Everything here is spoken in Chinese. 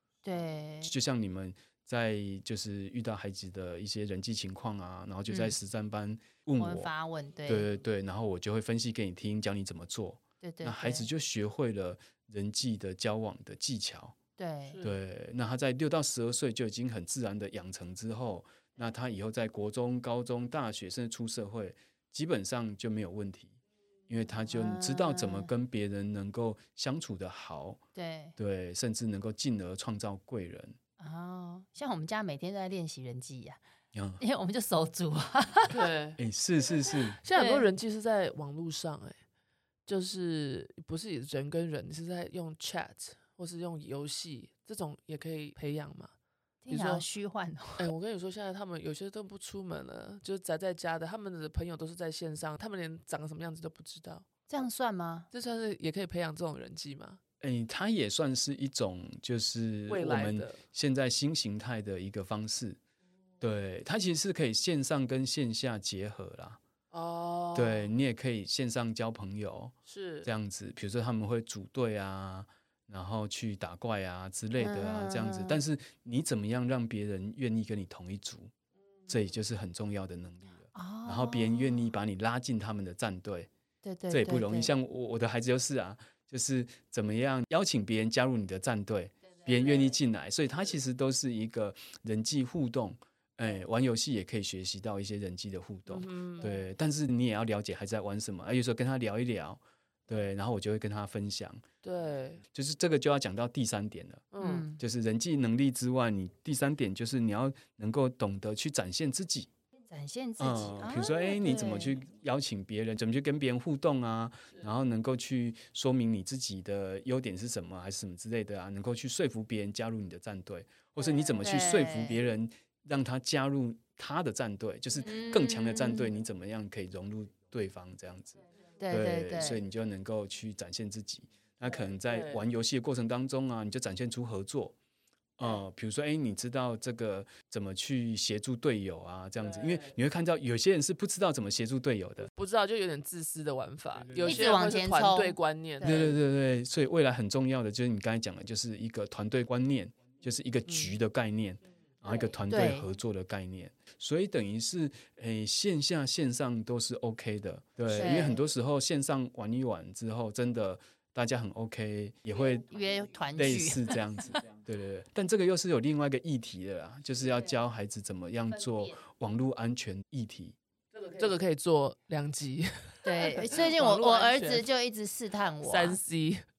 对，就像你们在就是遇到孩子的一些人际情况啊，然后就在嗯实战班问我们我，发问，对对对对对，然后我就会分析给你听，教你怎么做。对对，那孩子就学会了人际的交往的技巧。对是对，那他在六到十二岁就已经很自然的养成之后，那他以后在国中、高中、大学甚至出社会，基本上就没有问题，因为他就啊知道怎么跟别人能够相处的好，对，对，甚至能够进而创造贵人。哦，像我们家每天都在练习人际呀、嗯，因为我们就手足啊，对，哎，是是是，现在很多对人际是在网络上、欸，哎，就是不是人跟人，是在用 chat 或是用游戏这种也可以培养嘛？听起来好虚幻哦。哎、我跟你说，现在他们有些都不出门了，就是宅在家的，他们的朋友都是在线上，他们连长什么样子都不知道，这样算吗？这算是也可以培养这种人际吗？哎，它也算是一种就是未我来们的哦现在新形态的一个方式。对，它其实是可以线上跟线下结合啦。哦，对，你也可以线上交朋友，是这样子，比如说他们会组队啊，然后去打怪啊之类的啊，这样子嗯。但是你怎么样让别人愿意跟你同一组，这也就是很重要的能力了。嗯哦，然后别人愿意把你拉进他们的战队，对，对对，这也不容对易。像我我的孩子就是啊，就是怎么样邀请别人加入你的战队，别人愿意进来，所以他嗯其实都是一个人际互动。哎，玩游戏也可以学习到一些人际的互动。嗯，对，但是你也要了解孩子在玩什么，啊，有时候跟他聊一聊，对，然后我就会跟他分享，对，就是这个就要讲到第三点了，嗯，嗯，就是人际能力之外，你第三点就是你要能够懂得去展现自己，展现自己，嗯，比如说，啊哎，你怎么对去邀请别人，怎么去跟别人互动啊，然后能够去说明你自己的优点是什么，还是什么之类的啊，能够去说服别人加入你的战队，或是你怎么去说服别人让他加入他的战队，就是更强的战队，嗯你怎么样可以融入对方这样子？对对对，所以你就能够去展现自己。那可能在对玩游戏的过程当中啊，你就展现出合作。呃，比如说，哎，你知道这个怎么去协助队友啊，这样子，因为对你会看到有些人是不知道怎么协助队友的，不知道就有点自私的玩法，对对有一些直人往会是前团冲队观念，对对对对对，所以未来很重要的就是你刚才讲的，就是一个团队观念，就是一个局的概念，然后一个团队嗯对合作的概念。所以等于是，诶，线下线上都是 OK 的，对，对因为很多时候线上玩一玩之后，真的大家很 OK，也会约团类聚，似这样子，对对对。但这个又是有另外一个议题的啦，就是要教孩子怎么样做网络安全议题。这个可以做两集 对，最近网我络我安儿全子就一直试探我啊、三 C。